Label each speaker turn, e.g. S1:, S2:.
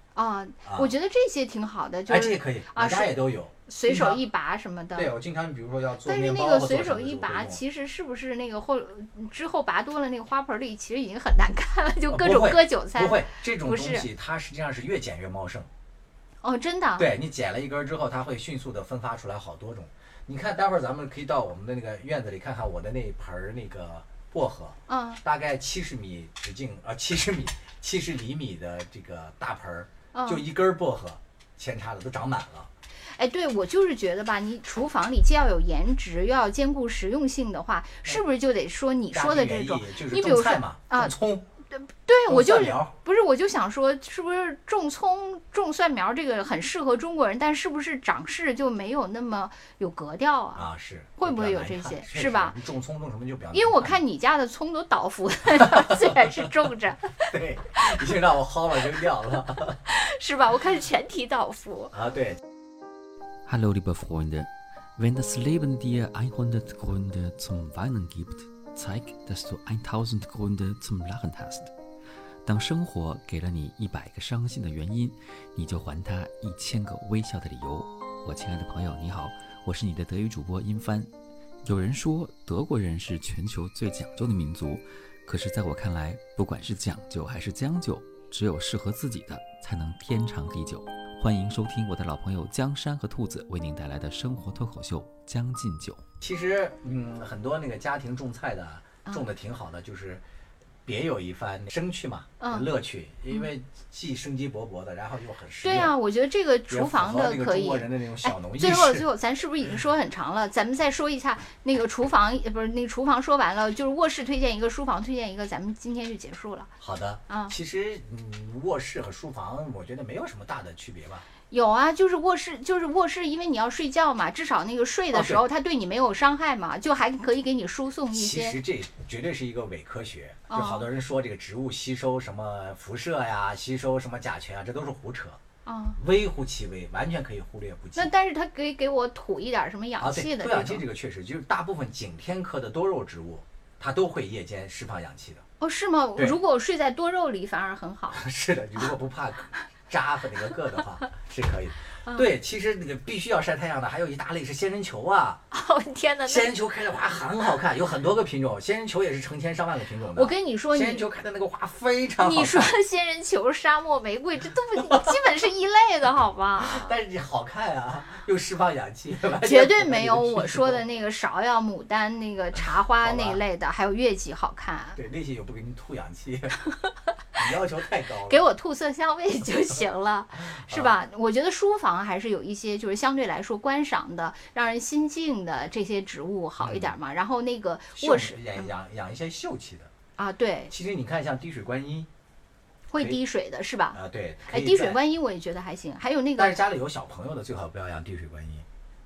S1: 啊
S2: 啊，
S1: 我觉得这些挺好的，就
S2: 哎，这也
S1: 是
S2: 可以，
S1: 啊
S2: 我家
S1: 是
S2: 也都有。
S1: 随手
S2: 经常
S1: 一拔什么的。
S2: 对，我经常比如说要做
S1: 但是
S2: 面包
S1: 那
S2: 或
S1: 个
S2: 做
S1: 随
S2: 什么
S1: 手
S2: 的
S1: 一
S2: 时候
S1: 拔，
S2: 会用
S1: 其实是不是那个后之后拔多了那个花盆里，其实已经很难看了，就
S2: 呃
S1: 各
S2: 不
S1: 种
S2: 会
S1: 割韭菜
S2: 不。会这种
S1: 不
S2: 东
S1: 是
S2: 西，它实际上是越剪越茂盛。
S1: 哦，真的啊。
S2: 对你剪了一根儿之后，它会迅速的分发出来好多种。你看，待会儿咱们可以到我们的那个院子里看看我的那一盆儿那个薄荷，
S1: 嗯
S2: 大概七十米直径啊，七、十米、七十厘米的这个大盆儿，就
S1: 嗯。
S2: 一根儿薄荷扦插的都长满了。
S1: 哎，对我就是觉得吧，你厨房里既要有颜值，又要兼顾实用性的话，是不是就得说你
S2: 家
S1: 说的
S2: 庭
S1: 这
S2: 园
S1: 种
S2: 艺？就
S1: 你
S2: 是
S1: 比如
S2: 种
S1: 说
S2: 菜嘛，
S1: 啊
S2: 种葱，
S1: 对我
S2: 种
S1: 就
S2: 蒜
S1: 是
S2: 苗儿
S1: 不是我就想说，是不是种葱、种蒜苗这个很适合中国人，但是不是长势就没有那么有格调啊？
S2: 啊，是
S1: 会
S2: 就
S1: 不
S2: 比
S1: 会
S2: 较
S1: 有
S2: 难
S1: 这
S2: 看
S1: 些
S2: 确
S1: 是
S2: 实
S1: 吧
S2: 你种葱种什么就比较
S1: 因为
S2: 难
S1: 我看你家的葱都倒伏在那儿， 虽然是种着，
S2: 对，已经让我薅了扔掉了
S1: 是吧？我看是全体倒伏。
S2: 啊，对，
S3: Hallo liebe Freunde, wenn das Leben dir 100 Gründe zum Weinen gibt, zeig, dass du 1000 Gründe zum Lachen hast. 当生活给了你一百个伤心的原因，你就还他一千个微笑的理由。我亲爱的朋友，你好，我是你的德语主播殷帆。有人说德国人是全球最讲究的民族，可是在我看来，不管是讲究还是将就，只有适合自己的才能天长地久。欢迎收听我的老朋友江山和兔子为您带来的生活脱口秀《将进酒》。
S1: 嗯
S2: 其实，嗯，很多那个家庭种菜的，种的挺好的，就是别有一番生趣嘛，
S1: 嗯
S2: 乐趣，因为既生机勃勃的，然后又很实
S1: 对
S2: 用，
S1: 啊，我觉得这个
S2: 也
S1: 厨
S2: 符
S1: 房
S2: 合
S1: 的
S2: 那个
S1: 可
S2: 中
S1: 以哎
S2: 国。人的那种小农意识。
S1: 最后，最后，咱是不是已经说很长了？咱们再说一 下那个厨房，呃不是那个厨房说完了，就是卧室推荐一个，书房推荐一个，咱们今天就结束了。
S2: 好的，
S1: 啊
S2: 其实嗯，卧室和书房，我觉得没有什么大的区别吧。
S1: 有啊，就是卧室，就是卧室，因为你要睡觉嘛，至少那个睡的
S2: 哦
S1: 时候，它对你没有伤害嘛，就还可以给你输送一
S2: 其
S1: 些。
S2: 实这绝对是一个伪科学，就
S1: 哦
S2: 好多人说这个植物吸收什么辐射呀，吸收什么甲醛啊，这都是胡扯，
S1: 啊、
S2: 微乎其微，完全可以忽略不计
S1: 那。但是它可以给我吐一点什么
S2: 啊，
S1: 氧气
S2: 对，
S1: 的
S2: 不氧
S1: 这
S2: 气
S1: 种。
S2: 这个确实就是大部分景天科的多肉植物，它都会夜间释放氧气的。
S1: 哦，是吗？
S2: 对
S1: 如果我睡在多肉里反而很好。
S2: 是的，你如果不怕扎和那个硌的话，是可以
S1: 嗯
S2: 的。对，其实那个必须要晒太阳的，还有一大类是仙人球啊，
S1: 哦天哪，
S2: 仙
S1: 那
S2: 人球开的花很好看，有很多个品种，仙人球也是成千上万个品种的。
S1: 我跟你说，你
S2: 仙人球开的那个花非常好看。
S1: 你说 仙人球、沙漠玫瑰，这都不基本是一类的，好 吧？
S2: 但是你好看啊，又释放氧气，完全
S1: 绝
S2: 符
S1: 对
S2: 合
S1: 没
S2: 你
S1: 有
S2: 需
S1: 我
S2: 求
S1: 说的。那个芍药、牡丹、那个茶花
S2: 好吧
S1: 那一类的，还有月季好看。
S2: 对，那些又不给你吐氧 气，你要求太高了。
S1: 给我吐色香味 就行 了，
S2: 啊
S1: 是吧？我觉得书房还是有一些就是相对来说观赏的、让人心静的这些植物好一
S2: 嗯
S1: 点嘛。然后那个
S2: 秀
S1: 卧室
S2: 养养养一些秀气的。
S1: 啊，对，
S2: 其实你看，像滴水观音
S1: 会
S2: 可以
S1: 滴水的是吧？
S2: 啊，对，可
S1: 哎，
S2: 以
S1: 滴水
S2: 在。
S1: 观音我也觉得还行，还有那
S2: 但
S1: 个
S2: 是家里有小朋友的，最好不要养滴水观音，